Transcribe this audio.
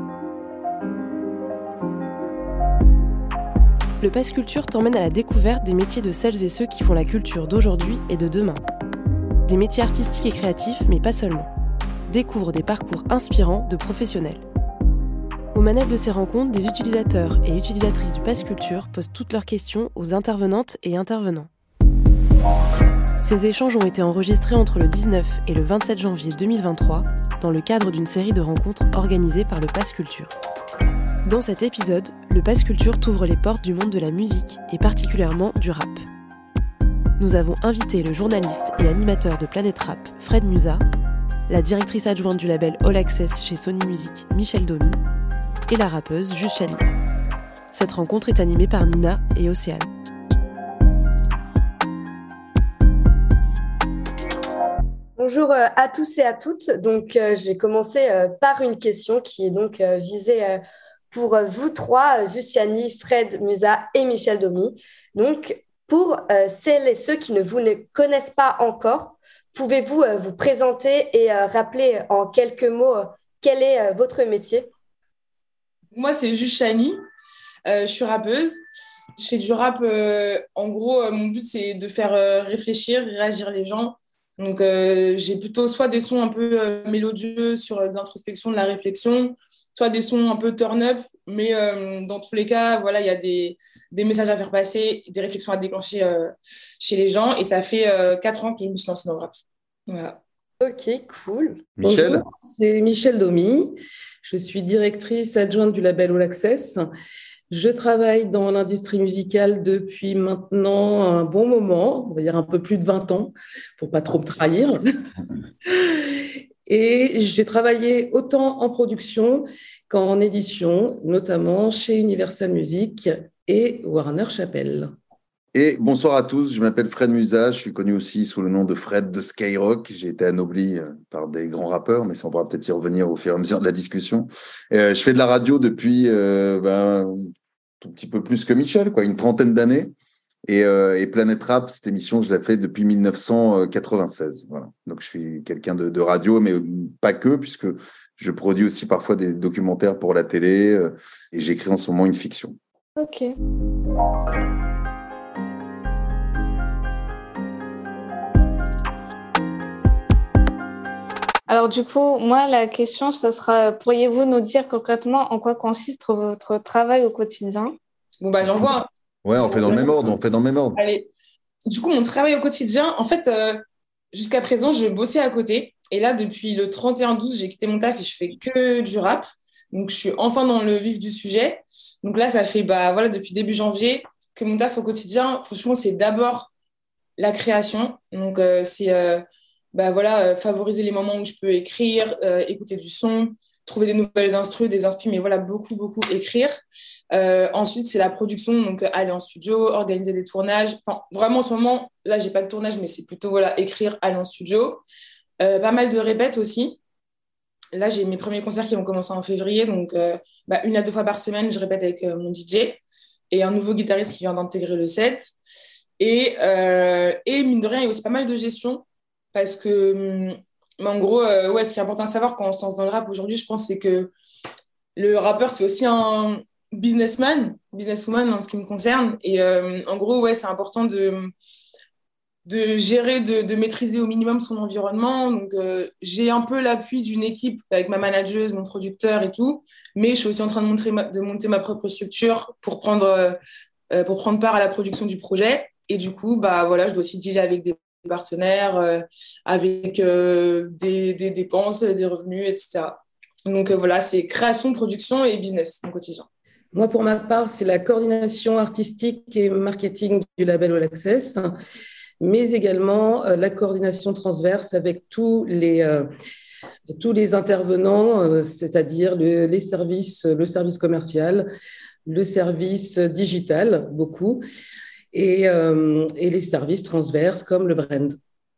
Le Pass Culture t'emmène à la découverte des métiers de celles et ceux qui font la culture d'aujourd'hui et de demain. Des métiers artistiques et créatifs, mais pas seulement. Découvre des parcours inspirants de professionnels. Aux manettes de ces rencontres, des utilisateurs et utilisatrices du Pass Culture posent toutes leurs questions aux intervenantes et intervenants. Ces échanges ont été enregistrés entre le 19 et le 27 janvier 2023 dans le cadre d'une série de rencontres organisées par le Pass Culture. Dans cet épisode, le Pass Culture t'ouvre les portes du monde de la musique et particulièrement du rap. Nous avons invité le journaliste et animateur de Planète Rap, Fred Musa, la directrice adjointe du label All Access chez Sony Music, Michel Domi, et la rappeuse Juste Chani. Cette rencontre est animée par Nina et Océane. Bonjour euh, à tous et à toutes. Donc, euh, je vais commencer euh, par une question qui est donc visée pour vous trois, Justiani, Fred Musa et Michel Domi. Donc, pour celles et ceux qui ne vous ne connaissent pas encore, pouvez-vous vous présenter et rappeler en quelques mots quel est votre métier? Moi, c'est Justiani. je suis rappeuse. Je fais du rap. en gros, mon but, c'est de faire réfléchir, réagir les gens donc, euh, j'ai plutôt soit des sons un peu euh, mélodieux sur euh, l'introspection, de la réflexion, soit des sons un peu turn-up, mais dans tous les cas, voilà, il y a des, des, messages à faire passer, des réflexions à déclencher chez les gens, et ça fait quatre ans que je me suis lancée dans le rap. Voilà. Ok, cool. Michel C'est Michel Domi. Je suis directrice adjointe du label All Access. Je travaille dans l'industrie musicale depuis maintenant un bon moment, on va dire un peu plus de 20 ans, pour pas trop me trahir. Et j'ai travaillé autant en production qu'en édition, notamment chez Universal Music et Warner Chappell. Et bonsoir à tous, je m'appelle Fred Musa, je suis connu aussi sous le nom de Fred de Skyrock. J'ai été anobli euh, par des grands rappeurs, mais ça on pourra peut-être y revenir au fur et à mesure de la discussion. Euh, je fais de la radio depuis euh, ben, tout petit peu plus que Michel, quoi, une trentaine d'années. Et, euh, Planète Rap, cette émission, je l'ai fait depuis 1996. Voilà. Donc, je suis quelqu'un de, radio, mais pas que, puisque je produis aussi parfois des documentaires pour la télé euh, et j'écris en ce moment une fiction. Ok. Alors du coup, moi, la question, ça sera, pourriez-vous nous dire concrètement en quoi consiste votre travail au quotidien? Bon, bah j'en vois. Ouais, on fait dans le même ordre, on fait dans le même ordre. Allez, du coup, mon travail au quotidien, en fait, euh, jusqu'à présent, je bossais à côté. Et là, depuis le 31-12, j'ai quitté mon taf et je fais que du rap. Donc, je suis enfin dans le vif du sujet. Donc là, ça fait, bah voilà, depuis début janvier que mon taf au quotidien, franchement, c'est d'abord la création. Donc, euh, c'est... Euh, bah voilà, euh, favoriser les moments où je peux écrire, euh, écouter du son, trouver des nouvelles instrus, des inspirations, mais voilà, beaucoup, beaucoup écrire. Euh, ensuite, c'est la production, donc aller en studio, organiser des tournages. Enfin, vraiment, en ce moment, là, j'ai pas de tournage, mais c'est plutôt, voilà, écrire, aller en studio. pas mal de répètes aussi. Là, j'ai mes premiers concerts qui vont commencer en février, donc bah, une à deux fois par semaine, je répète avec mon DJ et un nouveau guitariste qui vient d'intégrer le set. Et, et mine de rien, il y a aussi pas mal de gestion parce que, hum, en gros, euh, ouais, ce qui est important à savoir quand on se lance dans le rap aujourd'hui, je pense, c'est que le rappeur, c'est aussi un businessman, businesswoman en ce qui me concerne. Et euh, en gros, ouais, c'est important de, de gérer, de, maîtriser au minimum son environnement. Donc, euh, j'ai un peu l'appui d'une équipe avec ma manageuse, mon producteur et tout. Mais je suis aussi en train de, montrer de monter ma propre structure pour prendre, pour prendre part à la production du projet. Et du coup, bah, voilà, je dois aussi dealer avec des partenaires, euh, avec euh, des, dépenses, des revenus, etc. Donc euh, voilà, c'est création, production et business au quotidien. Moi, pour ma part, c'est la coordination artistique et marketing du label All Access, mais également la coordination transverse avec tous les, tous les intervenants, c'est-à-dire les services, le service commercial, le service digital, beaucoup, euh, et, les services transverses comme le brand.